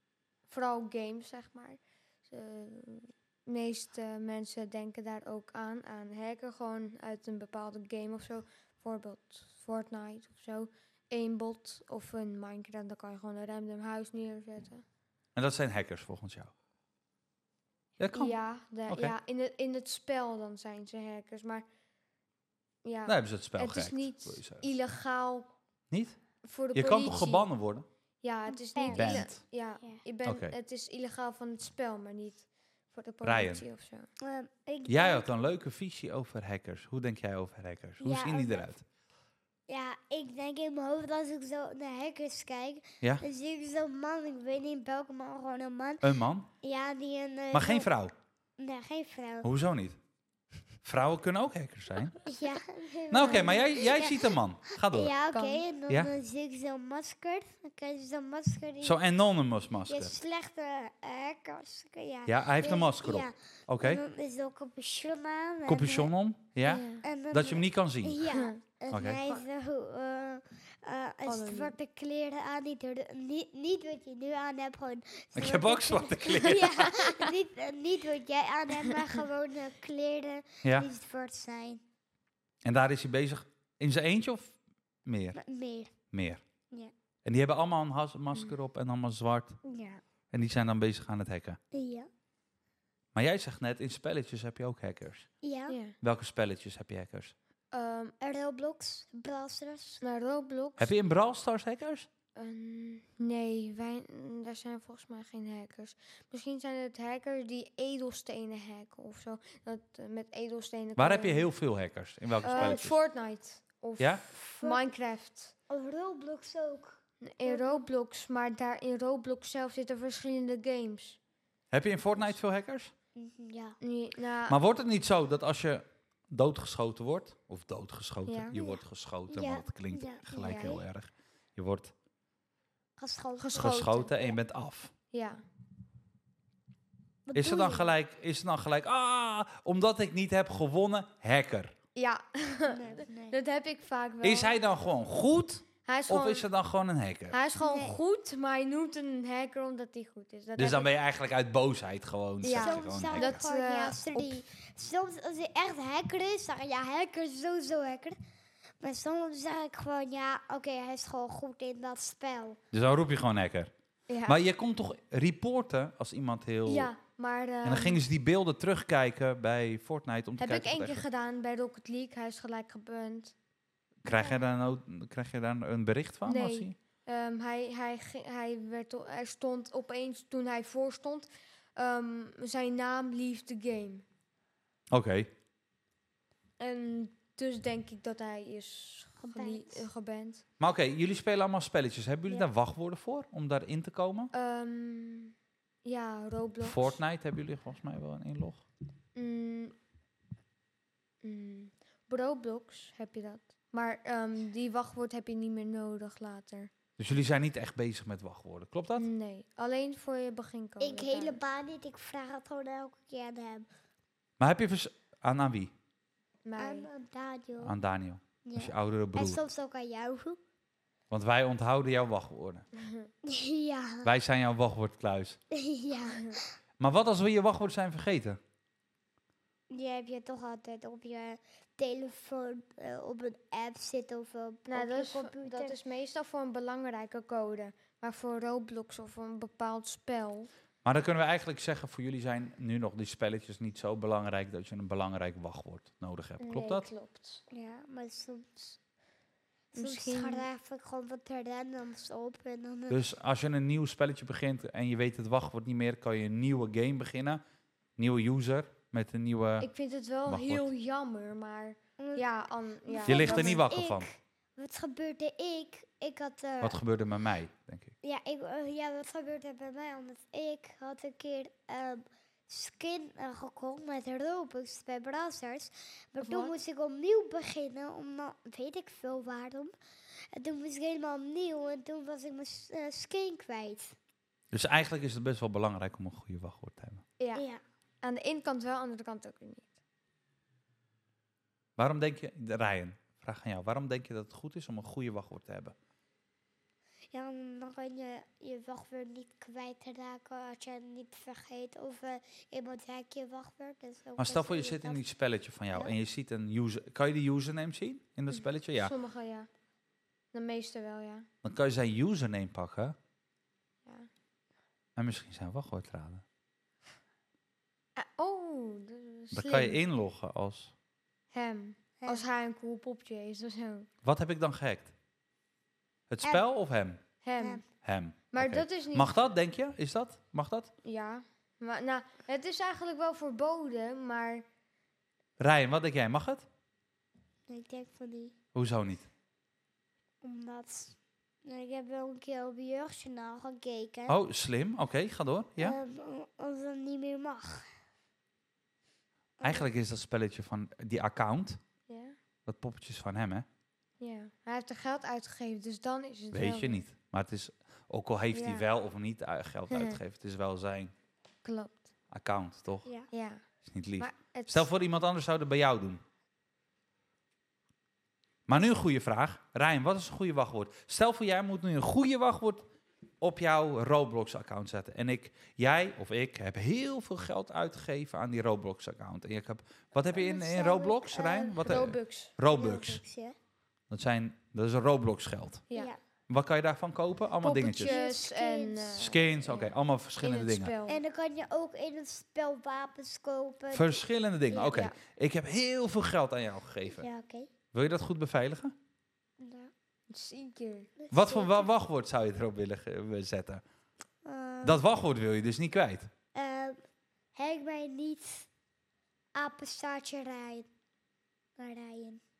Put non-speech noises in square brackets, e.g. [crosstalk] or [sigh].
Vooral games, zeg maar. De meeste mensen denken daar ook aan. Aan hacker gewoon uit een bepaalde game of zo. Bijvoorbeeld Fortnite of zo. Eén bot of een Minecraft. Dan kan je gewoon een random huis neerzetten. En dat zijn hackers volgens jou. Dat kan. Ja, de- Oké. ja in, het, in het spel dan zijn ze hackers. Maar ja, Dan hebben ze het spel het is gehackt, wil niet je zeggen. illegaal Niet? voor de Je kan politie. toch gebannen worden? Ja, het is niet ille- Band. Ja, Ja. je bent Oké. het is illegaal van het spel, maar niet voor de Ryan. politie of zo. Ehm, ik Jij denk- had een leuke visie over hackers. Hoe denk jij over hackers? Hoe Ja, zien die over- eruit? Ja, ik denk in mijn hoofd als ik zo naar hackers kijk, Ja? dan zie ik zo'n man, ik weet niet welke man, gewoon een man. Een man, Ja, die een... eh, maar geen zo- vrouw. Nee, geen vrouw. Hoezo niet? Vrouwen kunnen ook hackers zijn. Ja. [laughs] Nou oké, maar jij, jij Ja. ziet een man. Ga door. Ja, oké, Kan. en dan, Ja? eh, zie ik zo'n masker. Dan krijg je zo'n masker die... Zo'n anonymous Ja, masker. slechte hackers. Ja. Ja, hij heeft een masker Ja, op. en Oké, dan is er ook een capuchon aan. en, capuchon om. Ja, eh, en dan- dat je hem niet kan zien. Ja, en Oké. hij heeft zo, eh, eh, een Anoniem. zwarte kleren aan. Niet, door de- niet, niet wat je nu aan hebt, gewoon... Ik heb ook zwarte kleren. [laughs] ja, niet, eh, niet wat jij aan hebt, [laughs] maar gewoon eh, kleren Ja, die zwart zijn. en daar is hij bezig in zijn eentje of meer? Maar meer. Meer. Ja. En die hebben allemaal een has- masker op en allemaal zwart. Ja. En die zijn dan bezig aan het hacken. Ja. Maar jij zegt net, in spelletjes heb je ook hackers. Ja. Ja. Welke spelletjes heb je hackers? Ehm, Roblox, Brazzers. maar Roblox. Heb je in Brawl Stars hackers? ehm, nee, wij, mm, daar zijn volgens mij geen hackers. Misschien zijn het hackers die edelstenen hacken of zo. Dat, eh, met edelstenen. Waar kan heb je heel veel hackers? In welke Eh, spelletjes? Fortnite of Ja? Minecraft. Of Roblox ook. In Roblox, maar daar in Roblox zelf zitten verschillende games. Heb je in Fortnite veel hackers? Mm, Ja. Nee, nou, Maar wordt het niet zo dat als je doodgeschoten wordt, of doodgeschoten, Ja. je wordt geschoten, Ja. want het klinkt Ja. gelijk Ja. heel erg. Je wordt Gastroom. Geschoten. geschoten, en je bent af. ja. Wat Is er doe dan je? gelijk, is er dan gelijk, ah, omdat ik niet heb gewonnen, hacker. Ja, Nee, nee. dat heb ik vaak wel. Is hij dan gewoon goed, Hij is of gewoon- is er dan gewoon een hacker? Hij is gewoon Nee. goed, maar hij noemt een hacker omdat hij goed is. Dat Dus heb dan ik- ben je eigenlijk uit boosheid gewoon, Ja. zeg je Soms gewoon zou hacker. ik Dat, gewoon, ja, eh, als er op- die- soms als hij echt hacker is, zeg ik ja, hacker is sowieso hacker. Maar soms zeg ik gewoon ja, oké, hij is gewoon goed in dat spel. Dus dan roep je gewoon hacker. ja. Maar je kon toch reporten als iemand heel... ja, maar En dan ehm, gingen ze die beelden terugkijken bij Fortnite om te heb ik kijken of het één echt keer gedaan bij Rocket League. Hij is gelijk gebunt. Krijg je daar, nou, krijg je daar een bericht van? Als Nee. hij- Ehm, hij, hij, ging- hij, werd, o- hij stond opeens, toen hij voorstond, ehm, zijn naam lief de game. Oké. En dus denk ik dat hij is gelie- Geband. eh, geband. Maar oké, jullie spelen allemaal spelletjes. Hebben jullie Ja. daar wachtwoorden voor om daarin te komen? Ehm, ja, Roblox. Fortnite hebben jullie volgens mij wel een inlog. Mm, mm, Roblox heb je dat. Maar ehm, die wachtwoord heb je niet meer nodig later. Dus jullie zijn niet echt bezig met wachtwoorden, klopt dat? Nee, alleen voor je begincode. ik daar. helemaal niet, ik vraag het gewoon elke keer aan hem. Maar heb je vers- aan, aan wie? Mij. Aan, aan Daniel. Aan Daniel, Ja. als je oudere En broer. soms ook aan jou. [laughs] Want wij onthouden jouw wachtwoorden. ja, [laughs] Wij zijn jouw wachtwoordkluis. ja. Maar wat als we je wachtwoord zijn vergeten? Die heb je toch altijd op je telefoon, eh, op een app zitten of eh, op, Nou, op dat je is, voor- computer. dat is meestal voor een belangrijke code. Maar voor Roblox of een bepaald spel. Maar dan kunnen we eigenlijk zeggen, voor jullie zijn nu nog die spelletjes niet zo belangrijk dat je een belangrijk wachtwoord nodig hebt. Klopt Nee, dat? Klopt. Ja, maar soms... Misschien- Soms schrijf ik gewoon wat randoms op en dan... eh, Dus als je een nieuw spelletje begint en je weet het wachtwoord niet meer, kan je een nieuwe game beginnen. nieuwe user met een nieuwe... Ik vind het wel Mag wat. heel jammer, maar Omdat- ja, an, ja. je ligt er dat- niet wakker ik- van. Wat gebeurde ik? Ik had... eh, Wat gebeurde met mij, denk ik. Ja, ik, eh, ja, wat gebeurde er bij mij? Omdat ik had een keer ehm, skin eh, gekocht met Robux bij Brazzers. Maar Of toen wat? moest ik opnieuw beginnen, omdat weet ik veel waarom. En toen moest ik helemaal opnieuw en toen was ik mijn s- eh, skin kwijt. Dus eigenlijk is het best wel belangrijk om een goede wachtwoord te hebben. Ja. Aan de ene kant wel, aan de andere kant ook weer niet. Waarom denk je... Ryan, vraag aan jou. Waarom denk je dat het goed is om een goede wachtwoord te hebben? Ja, dan dan kan je je wachtwoord niet kwijtraken als je het niet vergeet. Of eh, iemand raakt je wachtwoord. Dus ook Maar stel als voor je je zit in dat- die spelletje van jou Ja. en je ziet een user... Kan je de username zien in dat Mhm. spelletje? Ja. Sommige ja. De meeste wel, ja. Dan kan je zijn username pakken ja. en misschien zijn wachtwoord raden. Ah, oh, dat is Dan kan je slim. inloggen als... Hem. Hem. Als hij een cool popje is of zo. Wat heb ik dan gehackt? Het Hem. spel of hem? Hem. Hem. Hem. Maar Oké. dat is niet... Mag dat, denk je? Is dat? Mag dat? Ja. Maar, nou, het is eigenlijk wel verboden, maar... Ryan, wat denk jij? Mag het? Ik denk van die... Hoezo niet? Omdat ik heb wel een keer op jeugdjournaal gekeken. Oh, slim. Oké, ga door. Ja. Ehm, o- als dat niet meer mag. Eigenlijk is dat spelletje van die account, Ja. dat poppetjes van hem, hè? ja. Hij heeft er geld uitgegeven, dus dan is het Weet wel je niet. Maar het is, ook al heeft hij Ja. wel of niet eh, geld [laughs] Mhm. uitgegeven, het is wel zijn Klopt. account, toch? Ja. Ja. Is niet lief. Maar het Stel voor iemand anders zou dat bij jou doen. Maar nu een goede vraag. Ryan, wat is een goede wachtwoord? Stel voor jij moet nu een goede wachtwoord op jouw Roblox-account zetten. En ik, jij of ik heb heel veel geld uitgegeven aan die Roblox-account. En ik heb, wat heb je in, in Roblox, Ryan? Wat, eh, Robux. Robux. ja. Dat, zijn, dat is Roblox geld. Ja. Ja. Wat kan je daarvan kopen? Allemaal dingetjes. Poppetjes en... eh, Skins, oké, in allemaal verschillende het dingen. spel. En dan kan je ook in het spel wapens kopen. Verschillende dingen, Ja. oké. Ja. Ik heb heel veel geld aan jou gegeven. ja, oké. Nou, Wil je dat goed beveiligen? Ja. Zeker. Wat voor wa- wachtwoord zou je erop willen ge- eh, zetten? Eh. Ehm, Dat wachtwoord wil je dus niet kwijt. ehm, hek mij niet apenstaartje rijden. Rijden.